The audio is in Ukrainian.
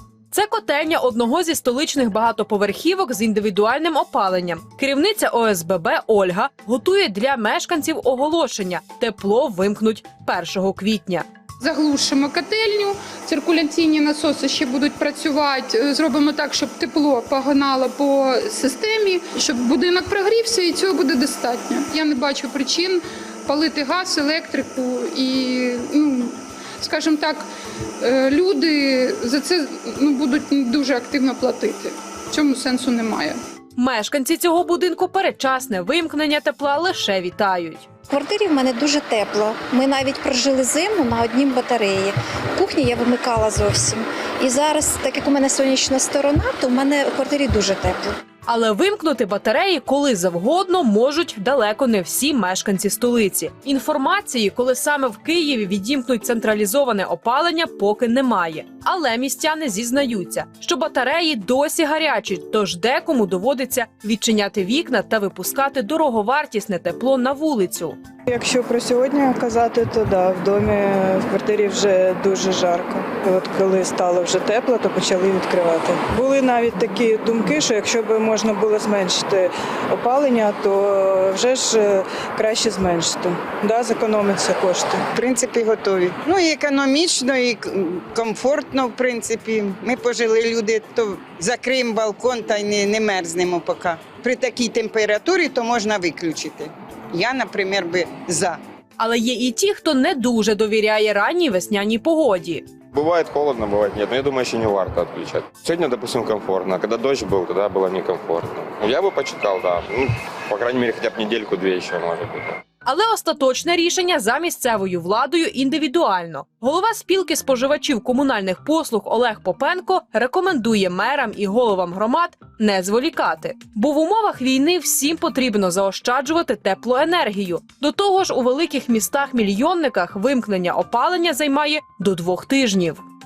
Це котельня одного зі столичних багатоповерхівок з індивідуальним опаленням. Керівниця ОСББ Ольга готує для мешканців оголошення: тепло вимкнуть 1 квітня. Заглушимо котельню, циркуляційні насоси ще будуть працювати. Е, Зробимо так, щоб тепло погнало по системі, щоб будинок прогрівся, і цього буде достатньо. Я не бачу причин палити газ, електрику і, ну, скажімо так, е, люди за це ну, будуть дуже активно платити. В цьому сенсу немає. Мешканці цього будинку передчасне вимкнення тепла лише вітають. В квартирі в мене дуже тепло. Ми навіть прожили зиму на одній батареї. Кухні я вимикала зовсім. І зараз, так як у мене сонячна сторона, то в мене в квартирі дуже тепло. Але вимкнути батареї коли завгодно можуть далеко не всі мешканці столиці. Інформації, коли саме в Києві відімкнуть централізоване опалення, поки немає. Але містяни зізнаються, що батареї досі гарячі, тож декому доводиться відчиняти вікна та випускати дороговартісне тепло на вулицю. Якщо про сьогодні казати, то да, в домі в квартирі вже дуже жарко. От коли стало вже тепло, то почали відкривати. Були навіть такі думки, що якщо б можна було зменшити опалення, то вже ж е, краще зменшити. Да, зекономиться кошти. В принципі, готові. Ну і економічно, і комфортно, в принципі. Ми пожили люди, то закриємо балкон та й не, не мерзнемо поки. При такій температурі то можна виключити. Я, наприклад, би за. Але є і ті, хто не дуже довіряє ранній весняній погоді. Буває холодно, буває ні. Ну, я думаю, що не варто відключати. Сьогодні, допустимо, комфортно. Коли дощ був, тоді було некомфортно. Я би почекав, да. Ну, по крайней мере, хоча б недельку-дві ще може бути. Але остаточне рішення за місцевою владою індивідуально. Голова спілки споживачів комунальних послуг Олег Попенко рекомендує мерам і головам громад не зволікати, бо в умовах війни всім потрібно заощаджувати теплоенергію. До того ж, у великих містах-мільйонниках вимкнення опалення займає до двох тижнів.